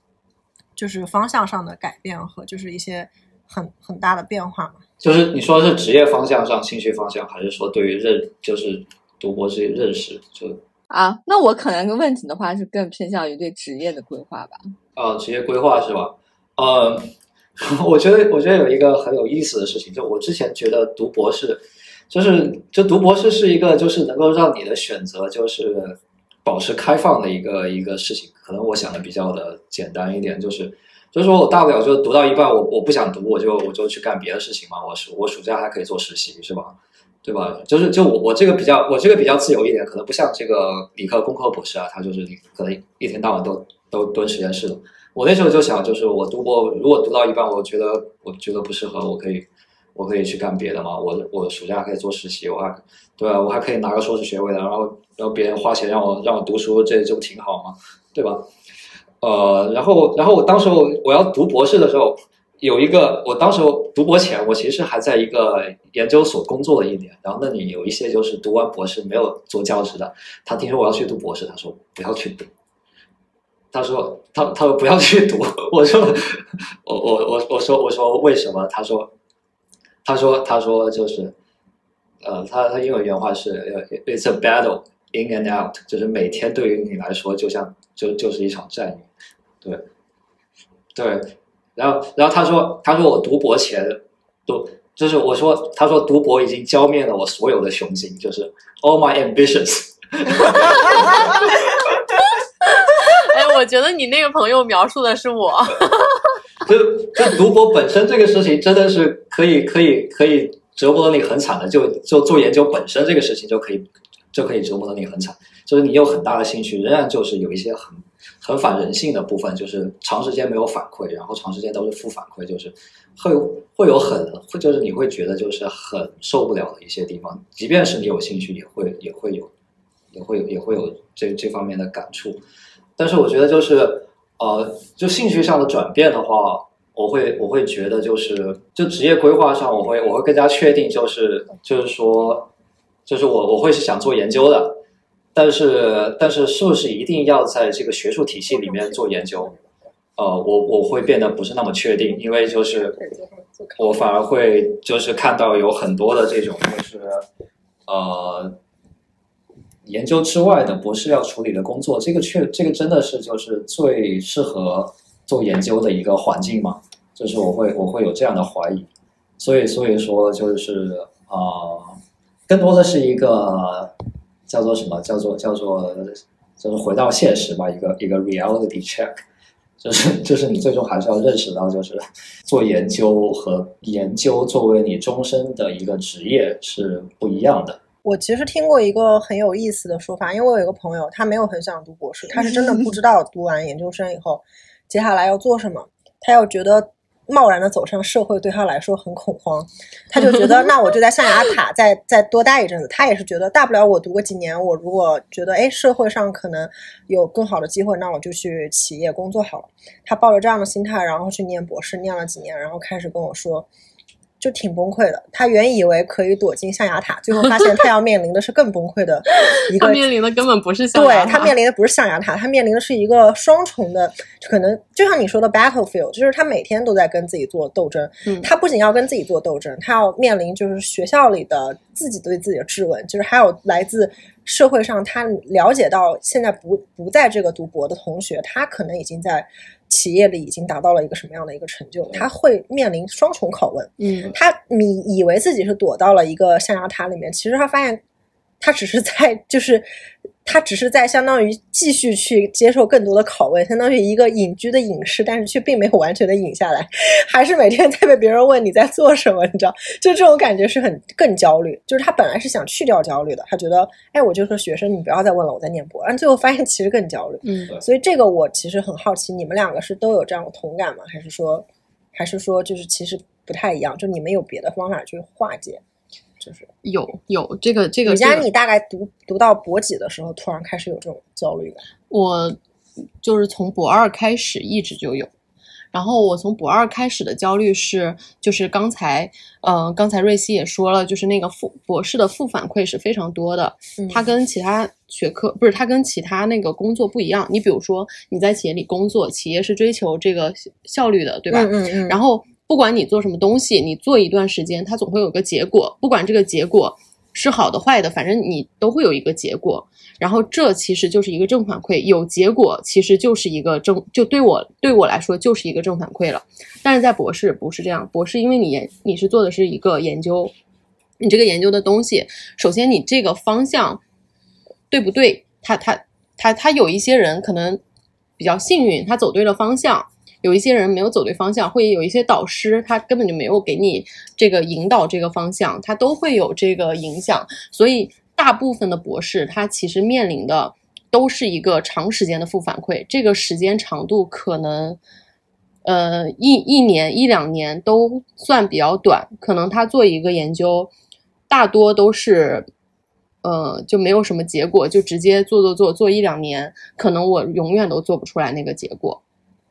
就是方向上的改变和就是一些很很大的变化吗？就是你说的是职业方向上、兴趣方向，还是说对于认就是读博这些认识？就啊，那我可能个问题的话是更偏向于对职业的规划吧。啊，职业规划是吧？呃，我觉得我觉得有一个很有意思的事情，就我之前觉得读博士，就是就读博士是一个就是能够让你的选择就是保持开放的一个一个事情。可能我想的比较的简单一点，就是就是说我大不了就读到一半，我我不想读，我就我就去干别的事情嘛。我暑我暑假还可以做实习，是吧？对吧？就是就我我这个比较我这个比较自由一点，可能不像这个理科工科博士啊，他就是你可能一天到晚都都蹲实验室的。我那时候就想，就是我读博，如果读到一半，我觉得我觉得不适合，我可以我可以去干别的嘛。我我暑假可以做实习，我还对吧？我还可以拿个硕士学位的，然后然后别人花钱让我让我读书，这这不挺好吗？对吧？呃，然后然后我当时我我要读博士的时候，有一个我当时读博前，我其实还在一个研究所工作了一年。然后那里有一些就是读完博士没有做教职的，他听说我要去读博士，他说不要去读。他说他他说不要去读，我说 我我我我说我说为什么？他说他说他说就是呃，他他英文原话是，It's a battle in and out，就是每天对于你来说就像就就是一场战役，对对。然后然后他说他说我读博前都就是我说他说读博已经浇灭了我所有的雄心，就是 all my ambitions。哎，我觉得你那个朋友描述的是我。就就读博本身这个事情，真的是可以可以可以折磨的你很惨的。就就做研究本身这个事情，就可以就可以折磨的你很惨。就是你有很大的兴趣，仍然就是有一些很很反人性的部分，就是长时间没有反馈，然后长时间都是负反馈，就是会会有很会就是你会觉得就是很受不了的一些地方。即便是你有兴趣，也会也会有也会也会有这这方面的感触。但是我觉得就是呃，就兴趣上的转变的话，我会我会觉得就是就职业规划上，我会我会更加确定，就是就是说，就是我我会是想做研究的，但是但是是不是一定要在这个学术体系里面做研究？呃，我我会变得不是那么确定，因为就是我反而会就是看到有很多的这种就是呃。研究之外的博士要处理的工作，这个确这个真的是就是最适合做研究的一个环境嘛？就是我会我会有这样的怀疑，所以所以说就是啊，更多的是一个叫做什么？叫做叫做就是回到现实吧，一个一个 reality check，就是就是你最终还是要认识到，就是做研究和研究作为你终身的一个职业是不一样的。我其实听过一个很有意思的说法，因为我有一个朋友，他没有很想读博士，他是真的不知道读完研究生以后接下来要做什么，他又觉得贸然的走上社会对他来说很恐慌，他就觉得 那我就在象牙塔再再多待一阵子。他也是觉得大不了我读个几年，我如果觉得哎社会上可能有更好的机会，那我就去企业工作好了。他抱着这样的心态，然后去念博士，念了几年，然后开始跟我说。就挺崩溃的。他原以为可以躲进象牙塔，最后发现他要面临的是更崩溃的一个。他面临的根本不是象牙塔，对他面临的不是象牙塔，他面临的是一个双重的，可能就像你说的 battlefield，就是他每天都在跟自己做斗争。嗯，他不仅要跟自己做斗争，他要面临就是学校里的自己对自己的质问，就是还有来自社会上他了解到现在不不在这个读博的同学，他可能已经在。企业里已经达到了一个什么样的一个成就？他会面临双重拷问。嗯，他你以为自己是躲到了一个象牙塔里面，其实他发现，他只是在就是。他只是在相当于继续去接受更多的拷问，相当于一个隐居的隐士，但是却并没有完全的隐下来，还是每天在被别人问你在做什么，你知道？就这种感觉是很更焦虑。就是他本来是想去掉焦虑的，他觉得，哎，我就说学生，你不要再问了，我在念博。但最后发现其实更焦虑。嗯，所以这个我其实很好奇，你们两个是都有这样的同感吗？还是说，还是说就是其实不太一样？就你们有别的方法去化解？就是有有这个这个，你家你大概读读到博几的时候，突然开始有这种焦虑感？我就是从博二开始一直就有，然后我从博二开始的焦虑是，就是刚才，呃，刚才瑞希也说了，就是那个负博士的负反馈是非常多的，嗯它跟其他学科不是它跟其他那个工作不一样。你比如说你在企业里工作，企业是追求这个效率的，对吧？嗯嗯然后不管你做什么东西，你做一段时间，它总会有个结果，不管这个结果是好的坏的，反正你都会有一个结果。然后这其实就是一个正反馈，有结果其实就是一个正，就对我对我来说就是一个正反馈了。但是在博士不是这样，博士因为你研你是做的是一个研究，你这个研究的东西，首先你这个方向对不对？他他他他有一些人可能比较幸运，他走对了方向。有一些人没有走对方向，会有一些导师他根本就没有给你这个引导这个方向，他都会有这个影响。所以大部分的博士他其实面临的都是一个长时间的负反馈，这个时间长度可能呃一一年一两年都算比较短，可能他做一个研究，大多都是。呃，就没有什么结果，就直接做做做做一两年，可能我永远都做不出来那个结果。